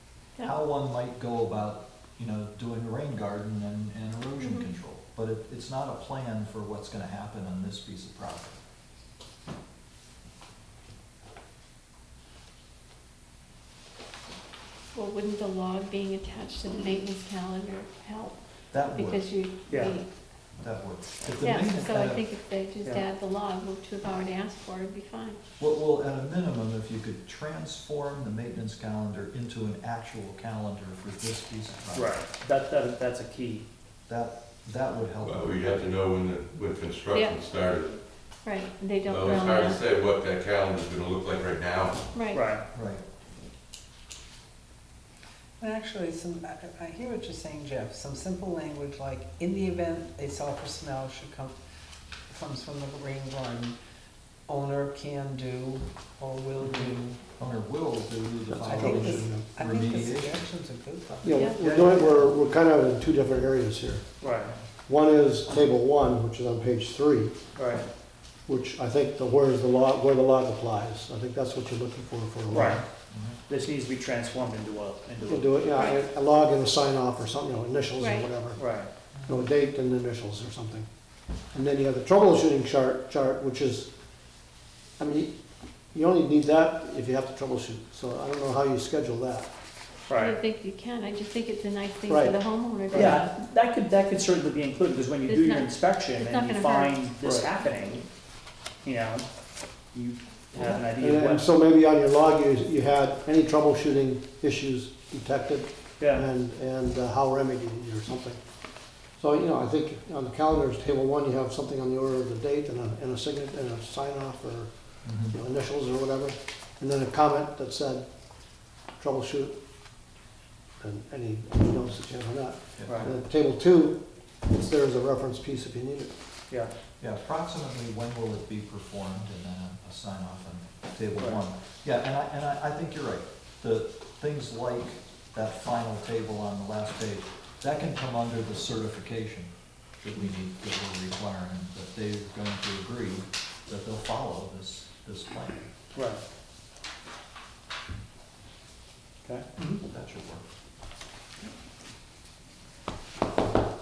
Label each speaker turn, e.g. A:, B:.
A: how one might go about, you know, doing a rain garden and, and erosion
B: Mhm.
A: control. But it, it's not a plan for what's gonna happen on this piece of property.
B: Well, wouldn't the log being attached to the maintenance calendar help?
A: That would.
B: Because you,
C: Yeah.
B: you-
A: That works. If the
B: yeah,
A: maintenance
B: so I
A: had a-
B: think if they just
C: Yeah.
B: add the log, which we've already asked for, it'd be fine.
A: Well, well, at a minimum, if you could transform the maintenance calendar into an actual calendar for this piece of property.
C: Right. That, that, that's a key.
A: That, that would help.
D: well, we'd have to know when the, when construction
B: Yeah.
D: started.
B: Right, and they don't
D: Well,
B: know
D: it's hard to
B: that.
D: say what that calendar's gonna look like right now.
B: Right,
C: Right.
A: Right.
E: And Actually, some, I, I hear what you're saying, Jeff, some simple language like, in the event a sulfur smell should come, comes from the rain garden, owner can do or will do.
A: Owner will do the
E: I think this,
A: following
E: I think the
A: remediation.
E: suggestions are good. though.
F: Yeah,
B: Yeah.
F: we're doing, we're, we're kind of in two different areas here.
C: Right.
F: One is table one, which is on page three,
C: Right.
F: which I think the, where's the law, where the law applies. I think that's what you're looking for, for a law.
C: Right. This needs to be transformed into a,
F: We'll
C: into
F: do it, yeah, a log and a sign off or something, you know, initials or
B: Right.
F: whatever.
C: a, right.
F: You know, a date and initials or something. And then you have the troubleshooting chart, chart, which is, I mean, you only need that if you have to troubleshoot. So I don't know how you schedule that.
B: I don't
C: Right.
B: think you can, I just think it's a nice thing for
F: Right.
B: the homeowner to have.
C: Yeah, that could, that could certainly be included, because when you
B: It's
C: do your
B: not-
C: inspection
B: it's not
C: and you
B: gonna hurt.
C: find this
F: Right.
C: happening, you know, you have an
F: And
C: idea of
F: and
C: what,
F: so maybe on your log, you, you had any troubleshooting issues detected,
C: yeah,
F: and, and uh, how remedied or something. So, you know, I think on the calendars, table one, you have something on the order of the date and a, and a signet, and a sign off or you
A: Mhm.
F: know, initials or whatever. And then a comment that said troubleshoot and any notes that you have on that.
A: Yeah.
C: right,
F: And then table two, it's there as a reference piece if you need it.
C: yeah,
A: Yeah, approximately when will it be performed and then a sign off on table
C: Right.
A: one. Yeah, and I, and I, I think you're right. The things like that final table on the last page, that can come under the certification that we need, that we're requiring, that they're going to agree that they'll follow this, this plan.
C: right. Okay,
A: That should work.